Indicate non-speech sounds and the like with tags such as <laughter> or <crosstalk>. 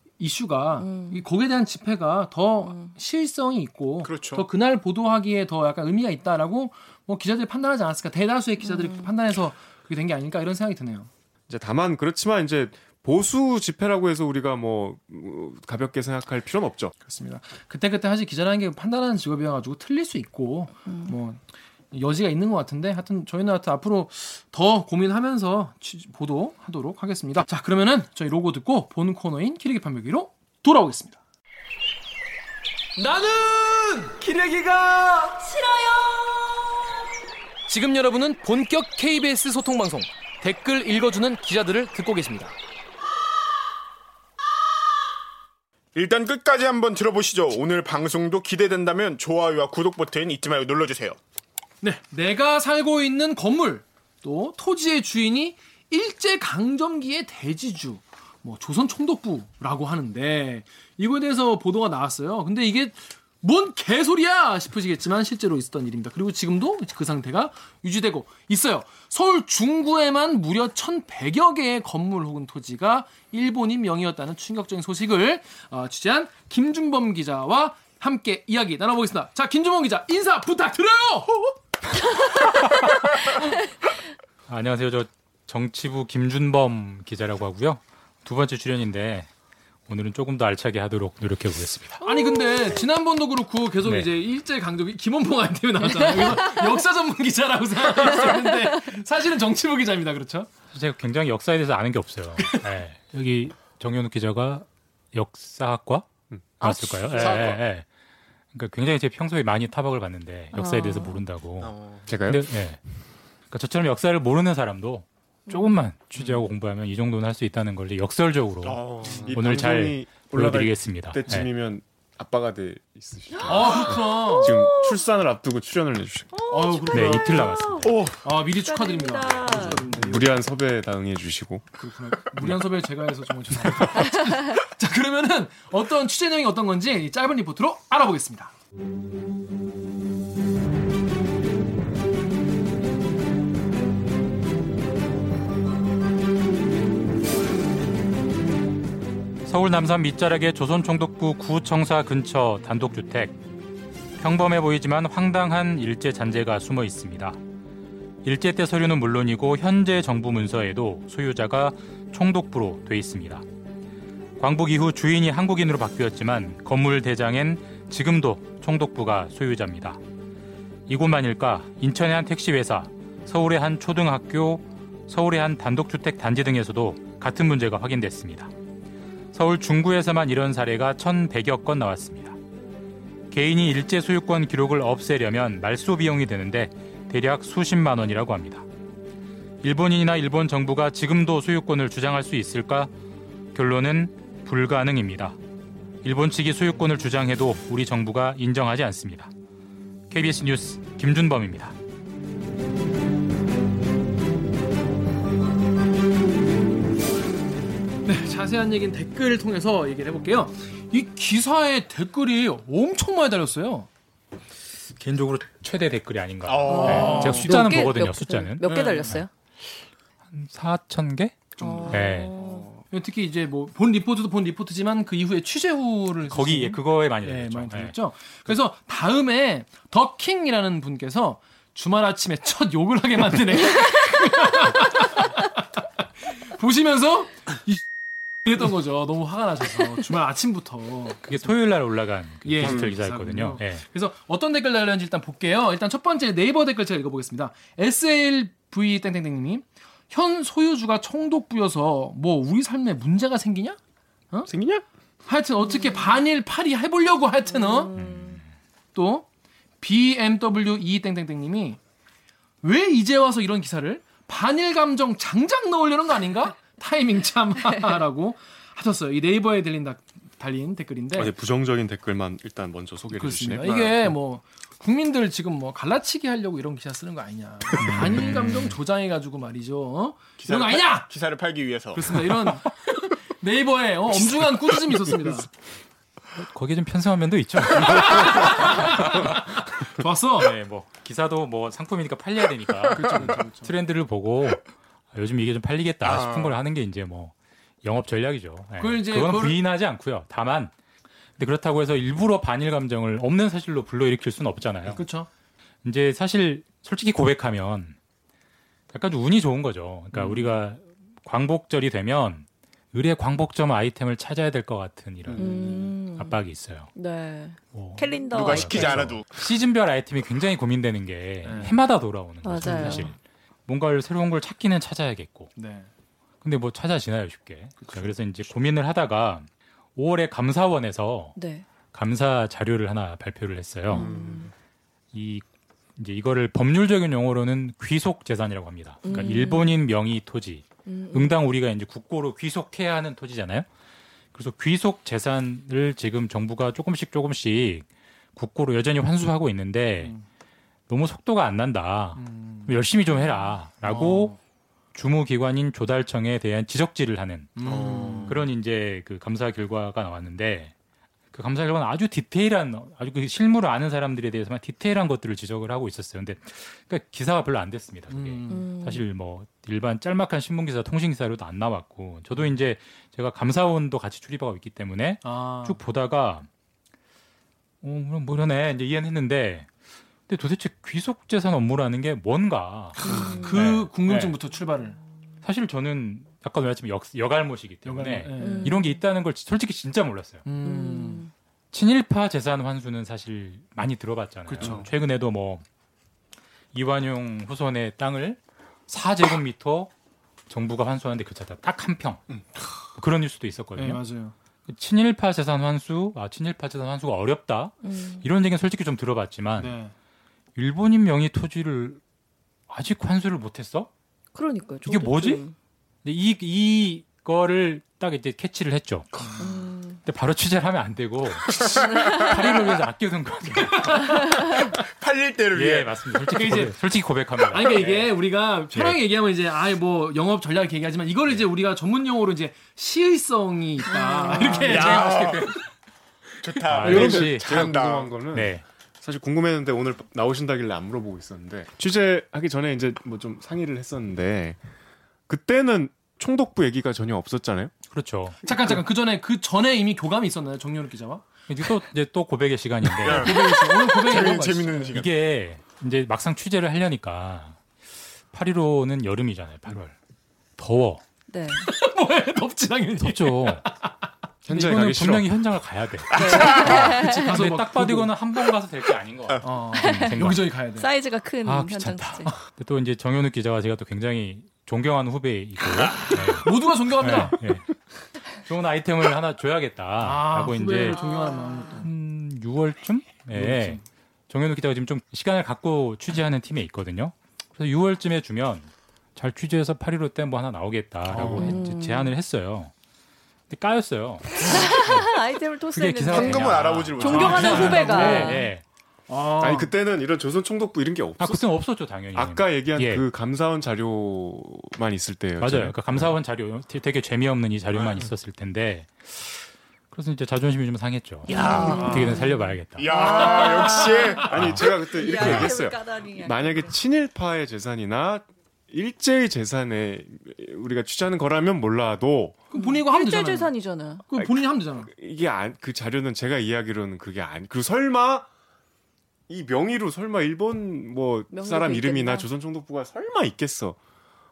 이슈가 음. 이 거기에 대한 집회가 더 실성이 있고 그렇죠. 더 그날 보도하기에 더 약간 의미가 있다라고 뭐 기자들이 판단하지 않았을까 대다수의 기자들이 그렇게 판단해서 그게 된 게 아닐까 이런 생각이 드네요. 이제 다만 그렇지만 이제 보수 집회라고 해서 우리가 뭐 어, 가볍게 생각할 필요는 없죠. 그렇습니다. 그때 그때 사실 기자라는 게 판단하는 직업이어가지고 틀릴 수 있고 뭐 여지가 있는 것 같은데 하여튼 저희는 하여튼 앞으로 더 고민하면서 취- 보도하도록 하겠습니다. 자 그러면은 저희 로고 듣고 본 코너인 기레기 판별기로 돌아오겠습니다. 나는 기레기가 싫어요. 지금 여러분은 본격 KBS 소통 방송 댓글 읽어주는 기자들을 듣고 계십니다. 일단 끝까지 한번 들어보시죠. 오늘 방송도 기대된다면 좋아요와 구독 버튼 잊지 말고 눌러주세요. 네, 내가 살고 있는 건물 또 토지의 주인이 일제 강점기의 대지주 뭐 조선 총독부라고 하는데 이거에 대해서 보도가 나왔어요. 근데 이게 뭔 개소리야 싶으시겠지만 실제로 있었던 일입니다. 그리고 지금도 그 상태가 유지되고 있어요. 서울 중구에만 무려 1,100여 개의 건물 혹은 토지가 일본인 명의였다는 충격적인 소식을 어, 취재한 김준범 기자와 함께 이야기 나눠보겠습니다. 자, 김준범 기자 인사 부탁드려요. <laughs> 안녕하세요. 저 정치부 김준범 기자라고 하고요. 두 번째 출연인데 오늘은 조금 더 알차게 하도록 노력해 보겠습니다. 아니 근데 지난번도 그렇고 계속 네. 이제 일제 강점기 김원봉 아이템이 나왔잖아요. 역사 전문 기자라고 생각했었는데 사실은 정치부 기자입니다. 그렇죠? 제가 굉장히 역사에 대해서 아는 게 없어요. 네. 여기 정현욱 기자가 역사학과 맞을까요? 예, 수사학과. 예, 예. 그러니까 굉장히 제 평소에 많이 타박을 받는데 역사에 대해서 모른다고. 제가요? 근데 예. 그러니까 저처럼 역사를 모르는 사람도 조금만 취재하고 공부하면 이 정도는 할 수 있다는 걸 역설적으로 어, 이 오늘 잘 보여드리겠습니다. 예. 때쯤이면 아빠가 돼 있으시죠. 아 그렇구나. 지금 출산을 앞두고 출연을 해주시고 아 네. 이틀 남았습니다. 오, 아 미리 축하드립니다. 축하드립니다. 무리한 섭외에 당해 주시고 그렇구나. 무리한 섭외 제가 해서 정말 죄송합니다. <laughs> 자 그러면은 어떤 취재 내용이 어떤 건지 이 짧은 리포트로 알아보겠습니다. 서울 남산 밑자락의 조선총독부 구청사 근처 단독주택. 평범해 보이지만 황당한 일제 잔재가 숨어 있습니다. 일제 때 서류는 물론이고 현재 정부 문서에도 소유자가 총독부로 돼 있습니다. 광복 이후 주인이 한국인으로 바뀌었지만 건물 대장엔 지금도 총독부가 소유자입니다. 이곳만일까 인천의 한 택시회사, 서울의 한 초등학교, 서울의 한 단독주택 단지 등에서도 같은 문제가 확인됐습니다. 서울 중구에서만 이런 사례가 1,100여 건 나왔습니다. 개인이 일제 소유권 기록을 없애려면 말소 비용이 드는데 대략 수십만 원이라고 합니다. 일본인이나 일본 정부가 지금도 소유권을 주장할 수 있을까? 결론은 불가능입니다. 일본 측이 소유권을 주장해도 우리 정부가 인정하지 않습니다. KBS 뉴스 김준범입니다. 자세한 얘기는 댓글을 통해서 얘기를 해볼게요. 이 기사에 댓글이 엄청 많이 달렸어요. 개인적으로 최대 댓글이 아닌가. 어. 네, 제가 숫자는 몇 개? 보거든요. 몇- 숫자는 몇개 네. 달렸어요? 4천 개? 어. 네. 특히 이제 뭐 본 리포트도 본 리포트지만 그 이후에 취재 후를 거기 쓰신 예, 그거에 많이 예. 많이 네. 들렸죠. 그래서 다음에 더킹이라는 분께서 주말 아침에 첫 욕을 하게 만드네. <laughs> 보시면서 이 이랬던 거죠. 너무 화가 나셔서 주말 아침부터. 그게 토요일 날 올라간 그 예, 디지털 음, 기사였거든요. 예. 그래서 어떤 댓글 달렸는지 일단 볼게요. 일단 첫 번째 네이버 댓글 제가 읽어보겠습니다. SLV 땡땡땡님이 현 소유주가 총독부여서 뭐 우리 삶에 문제가 생기냐? 생기냐? 하여튼 어떻게 반일 파리 해보려고 하여튼 어? 또 BMW E 땡땡땡님이 왜 이제 와서 이런 기사를 반일 감정 장작 넣으려는 거 아닌가? 타이밍 참하라고 하셨어요. 이 네이버에 들린 다- 달린 댓글인데 어제 부정적인 댓글만 일단 먼저 소개를. 해주시네. 이게 뭐 국민들 지금 뭐 갈라치기 하려고 이런 기사 쓰는 거 아니냐? 반일 감정 조장해 가지고 말이죠. 어? 이런 거 아니냐? 기사를 팔기 위해서. 그렇습니다. 이런 네이버에 어, 엄중한 꾸짖음이 있었습니다. 거기에 좀 편성한 면도 있죠. 좋았어. 네, 뭐 기사도 뭐 상품이니까 팔려야 되니까 그렇죠, 그렇죠, 그렇죠. 트렌드를 보고 아, 요즘 이게 좀 팔리겠다 아. 싶은 걸 하는 게 이제 뭐 영업 전략이죠. 네. 그걸 이제 그건 그걸- 부인하지 않고요. 다만 근데 그렇다고 해서 일부러 반일 감정을 없는 사실로 불러일으킬 수는 없잖아요. 그렇죠. 이제 사실 솔직히 고백하면 약간 좀 운이 좋은 거죠. 그러니까 음. 우리가 광복절이 되면 의뢰 광복점 아이템을 찾아야 될 것 같은 이런 음. 압박이 있어요. 네. 뭐 캘린더. 누가 시키지. 않아도. 시즌별 아이템이 굉장히 고민되는 게 네. 해마다 돌아오는 거죠. 사실 뭔가를 새로운 걸 찾기는 찾아야겠고, 네. 근데 뭐 찾아지나요 쉽게? 자, 그래서 이제 고민을 하다가 5월에 감사원에서 네. 감사 자료를 하나 발표를 했어요. 음. 이 이제 이거를 법률적인 용어로는 귀속 재산이라고 합니다. 그러니까 음. 일본인 명의 토지, 음. 응당 우리가 이제 국고로 귀속해야 하는 토지잖아요. 그래서 귀속 재산을 지금 정부가 조금씩 조금씩 국고로 여전히 환수하고 있는데 음. 너무 속도가 안 난다. 음. 열심히 좀 해라라고 어. 주무 기관인 조달청에 대한 지적질을 하는 음. 그런 이제 그 감사 결과가 나왔는데 그 감사 결과는 아주 디테일한 아주 그 실무를 아는 사람들에 대해서만 디테일한 것들을 지적을 하고 있었어요. 근데 그러니까 기사가 별로 안 됐습니다. 그게. 음. 음. 사실 뭐 일반 짤막한 신문 기사, 통신 기사로도 안 나왔고 저도 이제 제가 감사원도 같이 출입하고 있기 때문에 아. 쭉 보다가 어, 뭐, 뭐 이러네 이제 이해는 했는데 근데 도대체 귀속 재산 업무라는 게 뭔가 그 네. 궁금증부터 출발을. 사실 저는 아까 말했지만 역, 여갈못이기 때문에 여간- 예. 음. 이런 게 있다는 걸 솔직히 진짜 몰랐어요. 음. 음. 친일파 재산 환수는 사실 많이 들어봤잖아요. 그쵸. 최근에도 뭐 이완용 후손의 땅을 4제곱미터 정부가 환수하는데 그 자다 딱 한 평. 뭐 그런 뉴스도 네, 있었거든요. 맞아요. 친일파 재산 환수, 아 친일파 재산 환수가 어렵다. 음. 이런 얘기는 솔직히 좀 들어봤지만 네. 일본인 명의 토지를 아직 환수를 못했어? 그러니까요. 이게 뭐지? 좀, 근데 이 이거를 딱 이제 캐치를 했죠. 음. 근데 바로 취재를 하면 안 되고 8일을 위해서 아껴둔 거죠. <laughs> 팔릴 때를 예, 위해. 맞습니다. 솔직히 이제- 고백, 솔직히 고백합니다. 아니 그러니까 이게 우리가 편하게 얘기하면 이제 아예 뭐 영업 전략 이렇게 얘기하지만 이걸 이제 우리가 전문 용어로 이제 시의성이 있다 이렇게 야. 제가 맛있게 그- 좋다. 아, 이런 잘한다. 궁금한 거는 네. 사실 궁금했는데 오늘 나오신다길래 안 물어보고 있었는데 취재하기 전에 이제 뭐 좀 상의를 했었는데 그때는 총독부 얘기가 전혀 없었잖아요. 그렇죠. 잠깐 잠깐 그 전에 그 전에 이미 교감이 있었나요 정연욱 기자와 이제 또 이제 또 고백의 시간인데 오늘 고백이 재밌는, 뭐가 재밌는 시간. 이게 이제 막상 취재를 하려니까 8.15는 여름이잖아요. 8월. 더워. 네. <laughs> 뭐야 덥지 당연히 덥죠. 현장에 이거는. 분명히 현장을 가야 돼. 그치, 가서 근데 막딱 봐도. 이거는 한 번 가서 될 게 아닌 것 같아. 어, 생각. 여기저기 가야 돼 사이즈가 큰 아, 현장. 근데 또 이제 정현욱 기자가 제가 또 굉장히 존경하는 후배이고 네. <laughs> 모두가 존경합니다 네, 네. 좋은 아이템을 하나 줘야겠다. 아 라고 이제 존경하는. 한 6월쯤? 예. 정현욱 기자가 지금 좀 시간을 갖고 취재하는 팀에 있거든요. 그래서 6월쯤에 주면 잘 취재해서 8.15 때 뭐 하나 나오겠다라고 어. 했- 제안을 했어요. 근데 까였어요. <laughs> 아이템을 토스했는데 되냐. 알아보질 못해. 존경하는 아, 후배가 네, 네. 아, 아니 그때는 이런 조선 총독부 이런 게 아, 없었어. 그때는 없었죠, 당연히. 아까 얘기한 예. 그 감사원 자료만 있을 때예요. 맞아요. 그러니까 감사원 자료 되게 재미없는 이 자료만 있었을 텐데 그래서 이제 자존심이 좀 상했죠. 어떻게든 살려봐야겠다. 야 역시 아니 제가 그때 이렇게 야, 얘기했어요. 까다리야. 만약에 친일파의 재산이나 일제의 재산에 우리가 취재하는 거라면 몰라도 그럼 본인이 이거 하면 일제 되잖아요 재산이잖아. 그럼 본인이 하면 되잖아 이게 안, 그 자료는 제가 이야기로는 그게 안 그리고 설마 이 명의로 설마 일본 뭐 명의로 사람 이름이나 있겠나? 조선 총독부가 설마 있겠어